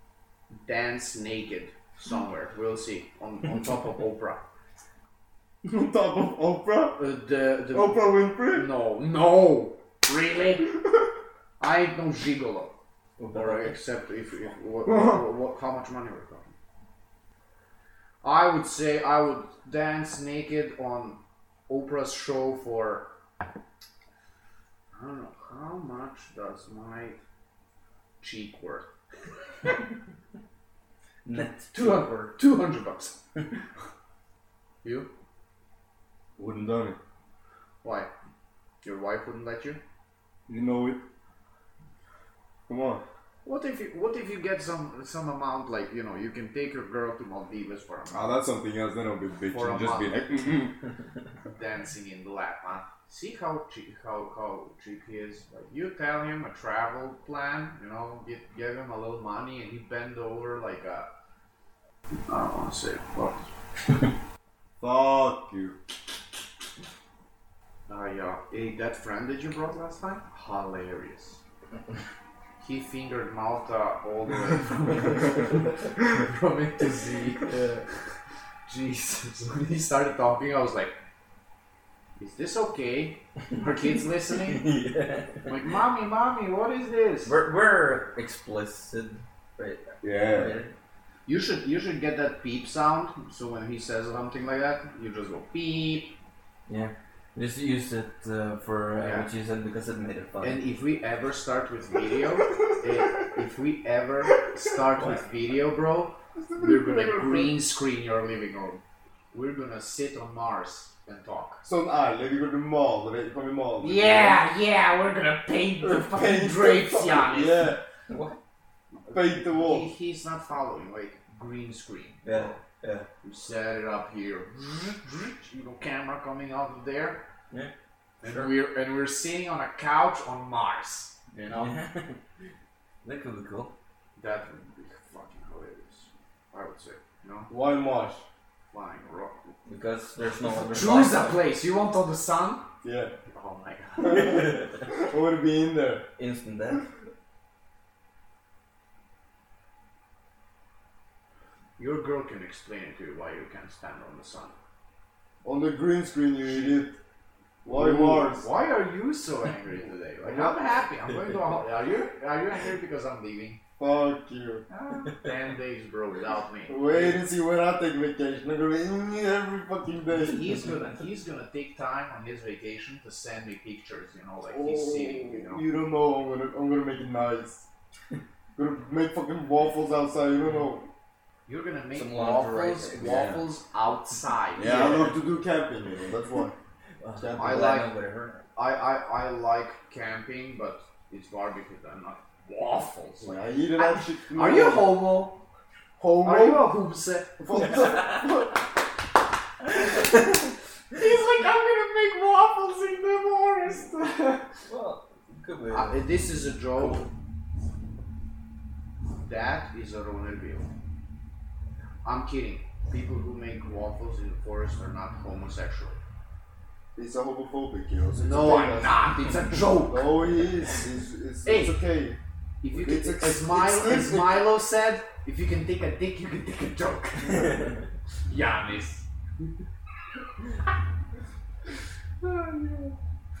dance naked somewhere. We'll see. On, on top of Oprah. On top of Oprah? Uh, the, the, Oprah Winfrey? No, no! Really? I ain't no gigolo. Or except if, if what, what, what, how much money we're talking. I would say I would dance naked on Oprah's show for I don't know how much does my cheek worth? Net. Two hundred, two hundred bucks. you? Wouldn't done it. Why? Your wife wouldn't let you? You know it. Come on. What if you what if you get some some amount like you know you can take your girl to Maldives for a month Ah, that's something else. Then I'll be For a bitching. Just be month. like, mm-hmm. dancing in the lap, huh? See how cheap how how cheap he is. Like you tell him a travel plan, you know, give give him a little money and he bend over like a I don't wanna say what. Fuck you. Ah yeah. Hey that friend that you brought last time? Hilarious. he fingered Malta all the way from, from it to Z. Jesus. When he started talking, I was like, is this okay? Are kids listening? yeah. I'm like, mommy, mommy, what is this? We're, we're explicit. Right. Yeah. You should you should get that beep sound. So when he says something like that, you just go beep. Yeah. Just use it uh, for uh, Yeah. what you said because it made it fun. And if we ever start with video, eh, if we ever start with video, bro, we're gonna green screen your living room. We're gonna sit on Mars and talk. Sån island, vi går till Maldiverna, vi kommer till Maldiverna. yeah, we're gonna paint Paint the fucking- Yeah. What? Paint the He, wall. he's not following. Wait, green screen. yeah. Yeah. You set it up here. You know, camera coming out of there. Yeah, And sure. we're and we're sitting on a couch on Mars. You know that could be cool. that would be fucking hilarious. I would say. You know, Why Marsh? flying rock. Because there's no other Choose a spot. place. You want on the sun? Yeah. Oh my god. what would be in there? Instant death. Your girl can explain it to you why you can't stand on the sun. On the green screen, you idiot. Why Ooh, Mars? Why are you so angry today? Like I'm happy. I'm going to. a hol- Are you? Are you angry because I'm leaving? Fuck you. Ah, Ten days, bro, without me. Wait and see when I take vacation. I'm gonna be mm, every fucking day. he's gonna he's gonna take time on his vacation to send me pictures, you know, like he's Oh, sitting, you know. you don't know. I'm gonna, I'm gonna make it nice. gonna make fucking waffles outside. You don't know. You're gonna make Some lingerie waffles pics. waffles outside. Yeah, I love to do camping. You know, that's why. Uh, Can't I I like- like nobody heard. I, I I like camping, but it's barbecue. I'm not waffles. Like, Like, I eat it that shit. are you homo? Homo? Are you a hoopse? What the fuck? He's like, I'm gonna make waffles in the forest. Well, could be. uh, this is a joke. That is a Roner beer. I'm kidding. People who make waffles in the forest are not homosexual. He's a homophobic, you know. so it's No, okay, I'm that's- not. It's a joke. No, he is. It's, it's, Hey. it's okay. If you It's can, ex- as, Milo, exclusive. as Milo said, if you can take a dick, you can take a joke. Giannis.